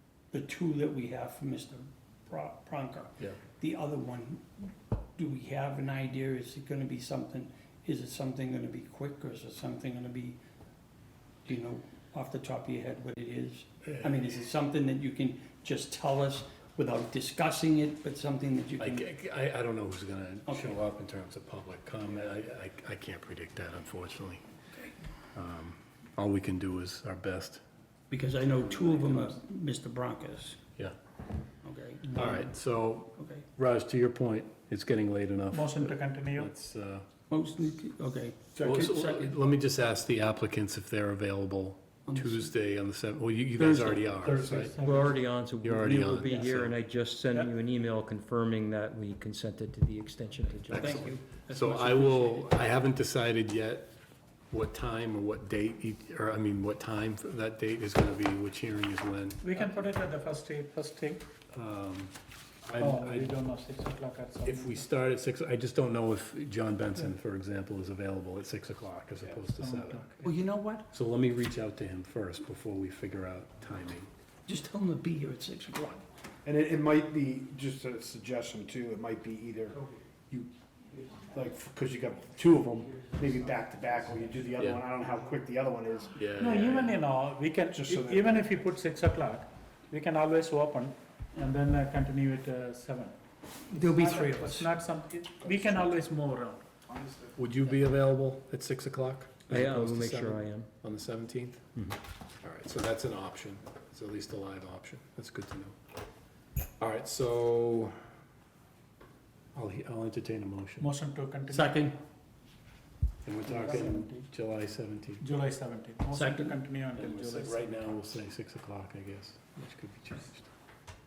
the two that we have for Mr. Pro- Pronker, Yeah, the other one, do we have an idea, is it gonna be something, is it something gonna be quick, or is it something gonna be, do you know, off the top of your head what it is? I mean, is it something that you can just tell us without discussing it, but something that you I, can? I, I don't know who's gonna Okay. show up in terms of public comment, I, I, I can't predict that unfortunately. Um, All we can do is our best, Because I know two of them are Mr. Bronkers, yeah. okay? All right, so, Okay, Raj, to your point, it's getting late enough. Motion to continue. Let's, uh, mostly, okay. well, so- Second. let me just ask the applicants if they're available On the- Tuesday on the seventh, well, you, you guys already are, right? We're already on, so we You're already will on, be yeah, so- here, and I just sent you an email confirming that we consented to the extension to July. Thank you. That's So much I will, I haven't decided yet what time or what date, each- or I mean, what time for that date is gonna be, which hearing is when. We can put it at the first day, first day. Um, I- Oh, I- we don't know, six o'clock at some. If we start at six, I just don't know if John Benson, for example, is available at six o'clock as opposed to some seven. o'clock. Well, you know what? So let me reach out to him first before we figure out timing. Just tell them to be here at six o'clock. And it, it might be, just a suggestion too, it might be either you, like, cause you got two of them, maybe back to back, or you do the other Yeah. one, I don't know how quick the other one is. Yeah. No, even, you know, we can, Just so that- even if you put six o'clock, we can always open and then uh, continue at uh, seven. There'll be Not- three of It's us. not something, we can always move around. Would you be available at six o'clock? as I I will opposed to make sure seven I am. On the seventeenth? Mhm. All right, so that's an option. It's at least a live option. That's good to know. All right, so I'll, he- I'll entertain a motion. Motion to continue. Second, And we're talking July seventeenth. July seventeenth. Motion to Second. continue until And we'll July say, seventeenth. right now, we'll say six o'clock, I guess, which could be changed.